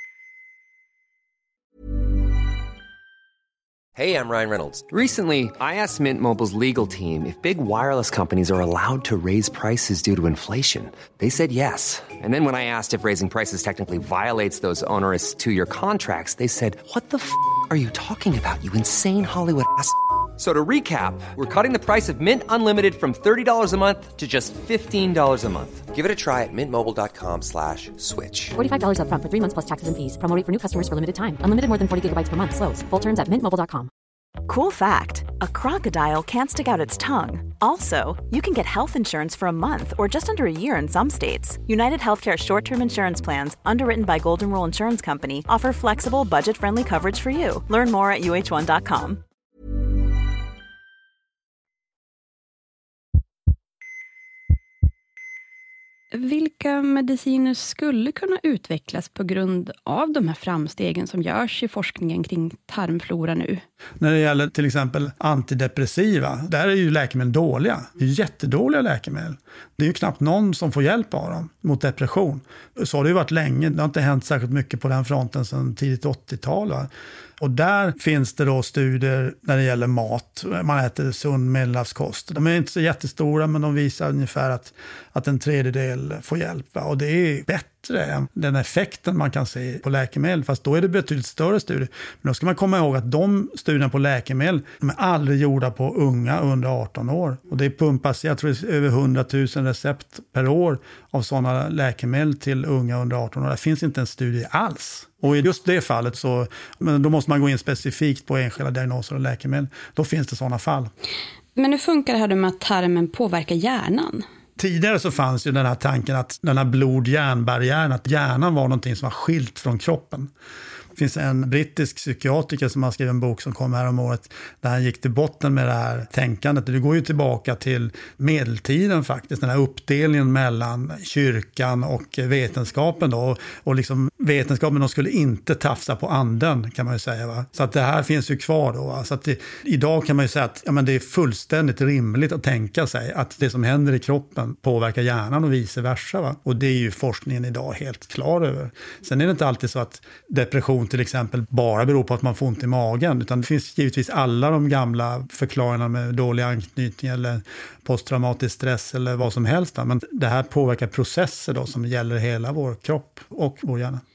Hey, I'm Ryan Reynolds. Recently, I asked Mint Mobile's legal team if big wireless companies are allowed to raise prices due to inflation. They said yes. And then when I asked if raising prices technically violates those onerous two year contracts, they said, What the f are you talking about, you insane Hollywood ass? So to recap, we're cutting the price of Mint Unlimited from $30 a month to just $15 a month. Give it a try at mintmobile.com slash switch. $45 upfront for three months plus taxes and fees. Promoting for new customers for limited time. Unlimited more than 40 gigabytes per month. Slows. Full terms at mintmobile.com. Cool fact a crocodile can't stick out its tongue. Also, you can get health insurance for a month or just under a year in some states. United Healthcare short term insurance plans, underwritten by Golden Rule Insurance Company, offer flexible, budget friendly coverage for you. Learn more at uh1.com. Vilka mediciner skulle kunna utvecklas på grund av de här framstegen som görs i forskningen kring tarmflora nu? När det gäller till exempel antidepressiva, där är ju läkemedel dåliga. Det är jättedåliga läkemedel. Det är ju knappt någon som får hjälp av dem mot depression. Så har det ju varit länge. Det har inte hänt särskilt mycket på den fronten sedan tidigt 80-tal. Och där finns det då studier när det gäller mat. Man äter sund medelhavskost. De är inte så jättestora, men de visar ungefär att, att en tredjedel får hjälp. Och det är bättre än den effekten man kan se på läkemedel. Fast då är det betydligt större studier. Men då ska man komma ihåg att de studierna på läkemedel, de är aldrig gjorda på unga under 18 år. Och det pumpas, jag tror det är över 100 000 recept per år av sådana läkemedel till unga under 18 år. Det finns inte en studie alls. Och i just det fallet så men då måste man gå in specifikt på enskilda diagnoser och läkemedel. Då finns det sådana fall. Men hur funkar det här med att tarmen påverkar hjärnan? Tidigare så fanns ju den här tanken att den här blod-hjärnbarriären, att hjärnan var någonting som var skilt från kroppen. Det finns en brittisk psykiatriker som har skrivit en bok som kom här om året där han gick till botten med det här tänkandet. Det går ju tillbaka till medeltiden faktiskt, den här uppdelningen mellan kyrkan och vetenskapen. Då. Och liksom, vetenskapen de skulle inte tafsa på anden kan man ju säga. Va? Så att det här finns ju kvar då. Va? Så att det, idag kan man ju säga att ja, men det är fullständigt rimligt att tänka sig att det som händer i kroppen påverkar hjärnan och vice versa. Va? Och det är ju forskningen idag helt klar över. Sen är det inte alltid så att depression till exempel bara beror på att man får ont i magen. Utan det finns givetvis alla de gamla förklaringarna med dålig anknytning eller posttraumatisk stress eller vad som helst. Men det här påverkar processer då som gäller hela vår kropp och vår hjärna.